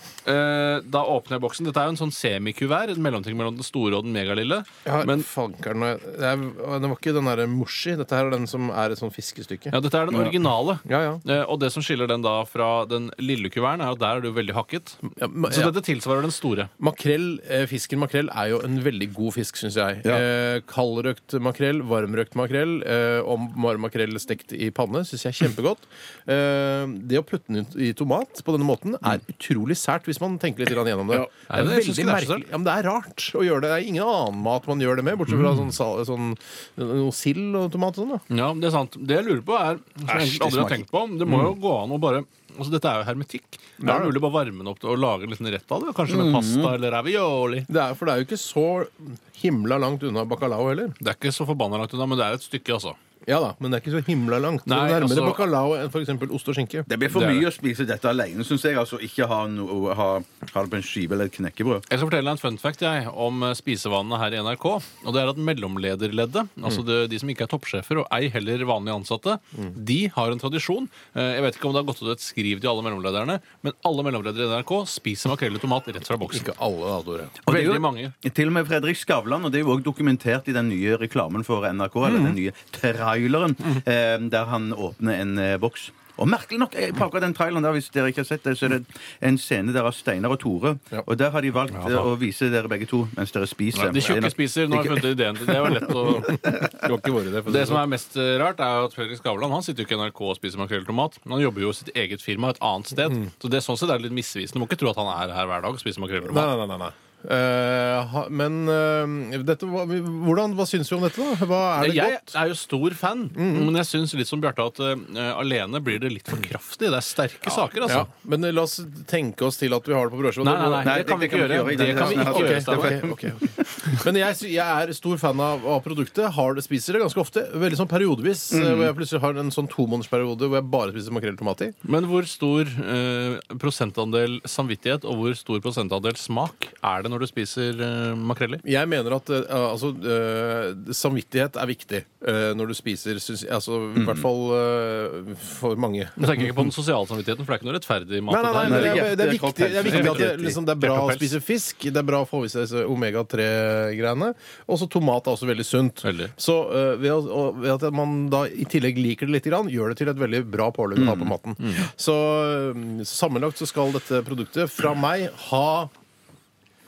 Eh, da åpner jeg boksen. Dette er jo en sånn semikuvert. En mellomting mellom den store og den megalille. Ja, Men fankeren, jeg- det er- det var ikke den derre moshi. Dette her er den som er et sånn fiskestykke. ja, dette er den originale. Ja, ja. Eh, og det som skiller den da fra den lille kuverten, er at der er det jo veldig hakket. Ja, ma- Så ja. dette tilsvarer den store. Makrell, eh, Fisken makrell er jo en veldig god fisk, syns jeg. Ja. Eh, kaldrøkt makrell, varmrøkt makrell eh, og varm makrell stekt i panne syns jeg er kjempegodt. Eh, det å putte den ut i tomat på denne måten er utrolig sært, hvis man tenker litt grann gjennom det. Nei, Det men er jeg veldig synes ikke det er så merkelig. Ja, men det er rart å gjøre det. Det er ingen annen mat man gjør det med, bortsett fra sånn, sal- sånn, noe sild og tomat og sånn. da. Ja, det er sant. Det jeg lurer på er som jeg Æsj, egentlig det aldri har smaker- Mm. tenkt på, det må jo gå an å bare Altså, Dette er jo hermetikk. Det er mulig å bare varme den opp og lage en liten rett av det. Kanskje med Mm. pasta eller ravioli. Det er, for det er jo ikke så himla langt unna bacalao heller. Det er ikke så forbanna langt unna, men det er et stykke, altså. Ja da, men det er ikke så himla langt. Nei, det er nærmere altså- bacalao enn f.eks. ost og skinke. Det blir for Det er mye å spise dette alene, syns jeg. Altså ikke ha, no, ha, ha det på en skive eller et knekkebrød. Jeg skal fortelle deg en fun fact jeg, om eh, spisevanene her i NRK. Og det er at mellomlederleddet, Mm. altså det, de som ikke er toppsjefer og ei heller vanlige ansatte, Mm. de har en tradisjon. Eh, Jeg vet ikke om det har gått ut et skriv til alle mellomlederne, men alle mellomledere i NRK spiser makrell i tomat rett fra boksen. Ikke alle, da, Tore. Og det er jo- Veldig mange. Til og med Fredrik Skavlan, og det er jo også dokumentert i den Mhm. nye reklamen for NRK, eller den nye traileren, eh, der han åpner en eh, boks. Og merkelig nok, eh, på akkurat den traileren der, hvis dere ikke har sett det, så er det en scene der av Steinar og Tore. Ja. Og der har de valgt eh, da. å vise dere begge to mens dere spiser. De tjukke spiser. Nå har jeg funnet ideen til det. Det var lett å Det var ikke våre, det. for å si Det det som sånn. er mest eh, rart, er jo at Fredrik Skavlan han sitter jo ikke i NRK og spiser makrell i tomat. Men han jobber jo i sitt eget firma et annet sted. Så det er sånn sett er det litt misvisende. Du må ikke tro at han er her hver dag og spiser makrell i Nei, tomat. nei, nei. nei. sånn. Eh, ha, men eh, dette, hva, hvordan, hva syns vi om dette, da? Hva er det Jeg godt? er Mm. jo stor fan, men jeg syns litt som Bjarte at eh, alene blir det litt for kraftig. Det er sterke saker, altså. Ja, men eh, la oss tenke oss til at vi har det på brødskiva. Nei, nei, nei, Nei, det kan vi ikke gjøre. i Det denne kan vi testen her. ikke gjøre, Ok, Det er Steinar. feil. Men jeg, sy- jeg er stor fan av, av produktet. Har det, spiser det ganske ofte. Veldig sånn periodevis. Mm. eh, Hvor jeg plutselig har en sånn tomånedersperiode hvor jeg bare spiser makrell og tomat i. Men hvor stor eh, prosentandel samvittighet og hvor stor prosentandel smak er det når du spiser eh, makrell i? Jeg mener at eh, altså, eh, samvittighet er viktig eh, når du spiser, syns jeg. Altså, Mm. I hvert fall eh, for mange. Du tenker ikke på den sosiale samvittigheten, for det er ikke noe rettferdig mat. Nei, nei, nei, dette men her. det, er, Nei, det, er hjerte, viktig, det er viktig at det, kropp, liksom, det er bra å Hjerte og pels. spise fisk. Det er bra å få i seg disse omega-3-greiene. Og så tomat er også veldig sunt. Veldig. Så eh, ved, å- og ved at man da i tillegg liker det lite grann, gjør det til et veldig bra pålegg å ha Mm. på maten. Så eh, sammenlagt så skal dette produktet fra meg ha